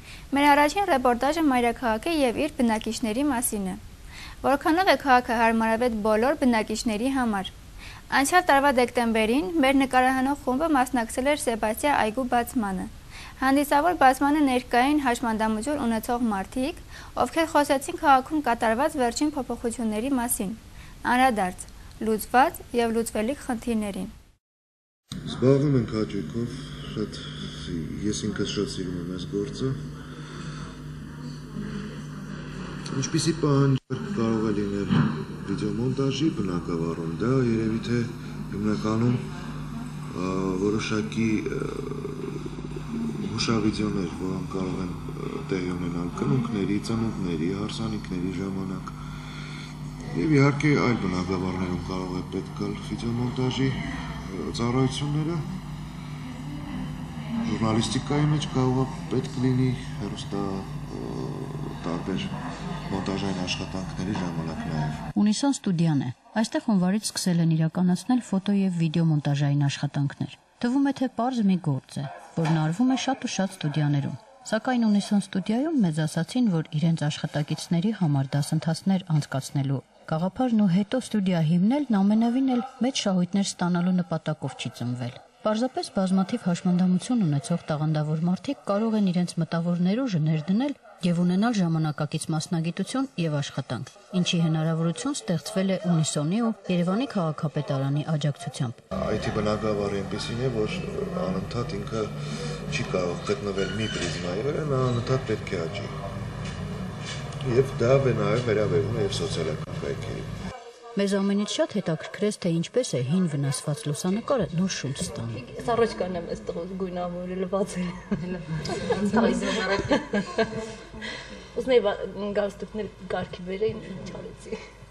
Մեր առաջին ռեպորտաժը մայրաքաղաքի եւ իր բնակիչների մասին է։ Որքանով է քաղաքը հարմարավետ բոլոր բնակիչների համար։ Անցյալ տարվա դեկտեմբերին մեր նկարահանող խումբը մասնակցել էր Սեբաստիա այգու բացմանը։ Հանդիսավոր բացմանը ներկային հաշմանդամություն ունեցող մարդիկ, ովքեր խոսեցին քաղաքում կատարված վերջին փոփոխությունների մասին։ Անդրադարձ լուծված եւ լուծվելիք խնդիրներին։ Զբաղվում ենք հաճույքով, շատ ես ինքս շատ սիրում եմ այս գործը։ Ինչպիսի պահանջ կարող է լինել վիդեոմոնտաժի բնակավարում, դա երևի թե հիմնականում որոշակի հուշավիդեոներ, որոնք կարող են տեղի ունենալ կնունքների, ծնունդների, հարսանիքների ժամանակ Եվ իհարկե այլ բնակավարներում կարող է պետք գալ վիդեոմոնտաժի ծառայությունները։ Ժուրնալիստիկայի մեջ կարող է պետք լինի հերոստա տարբեր մոնտաժային աշխատանքների ժամանակ նաև։ Ունիսոն ստուդիան է։ Այստեղ հունվարից սկսել են իրականացնել ֆոտո եւ վիդեո մոնտաժային աշխատանքներ։ Թվում է թե པարզ մի գործ է, որն արվում է շատ ու շատ ստուդիաներում։ Սակայն Ունիսոն ստուդիայում մեզ ասացին, որ իրենց աշխատակիցների համար դասընթացներ անցկացնելու Գաղափարն ու հետո ստուդիա հիմնելն ամենավին էլ մեծ շահույթներ ստանալու նպատակով չի ծնվել։ Պարզապես բազմաթիվ հաշմանդամություն ունեցող տաղանդավոր մարդիկ կարող են իրենց մտավոր ներուժը ներդնել եւ ունենալ ժամանակակից մասնագիտություն եւ աշխատանք, ինչի հնարավորություն ստեղծվել է Ունիսոնի ու Երևանի քաղաքապետարանի աջակցությամբ։ IT բնակավարը այնպեսին է, որ անընդհատ ինքը չի կարող գտնվել մի պրիզմայի վրա, նա անընդհատ պետք է աճի եւ դա նաև վերաբերում է եւ սոցիալական կայքերին։ Մեզ ամենից շատ հետաքրքրեց թե ինչպես է հին վնասված լուսանկարը նոր շունչ ստանում։ Ես առաջ կանեմ այստեղ գույնավորել բացել։ Ուզնեի գալստուկներ կարգի բերեին, չարեցի։